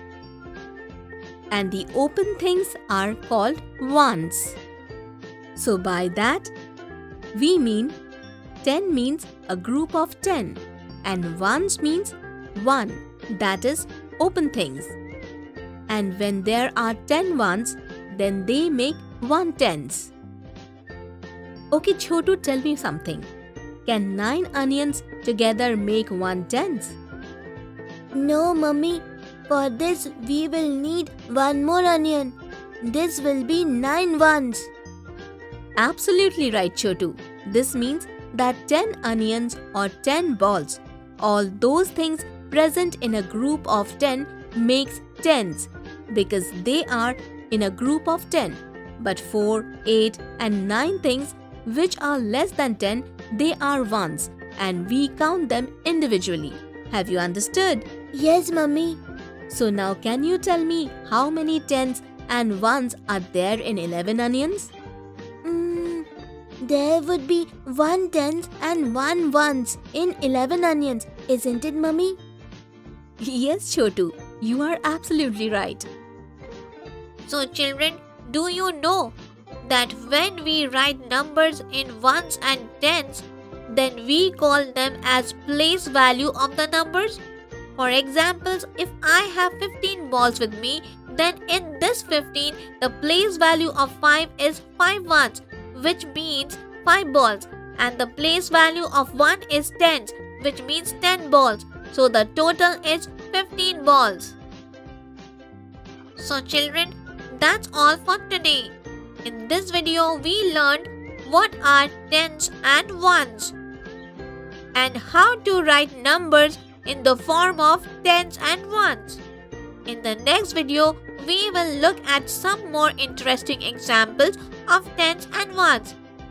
And the open things are called ones. So by that, we mean 10 means a group of 10 and ones means 1 that is open things. And when there are 10 ones, then they make 1 tens. Okay, Chotu, tell me something. Can 9 onions together make 1 tens? No, mummy. For this, we will need one more onion. This will be 9 ones. Absolutely right, Chotu. This means that 10 onions or 10 balls, all those things present in a group of 10 makes tens because they are in a group of 10. But 4, 8 and 9 things which are less than 10, they are ones and we count them individually. Have you understood? Yes, mummy. So now can you tell me how many tens and ones are there in 11 onions? There would be one tens and one ones in 11 onions, isn't it, mummy? Yes, Chotu, you are absolutely right. So, children, do you know that when we write numbers in ones and tens, then we call them as place value of the numbers? For examples, if I have 15 balls with me, then in this 15, the place value of 5 is 5 ones, which means 5 balls, and the place value of 1 is 10, which means 10 balls. So the total is 15 balls. So children, that's all for today. In this video, we learned what are tens and ones and how to write numbers in the form of tens and ones. In the next video, we will look at some more interesting examples of tens and ones.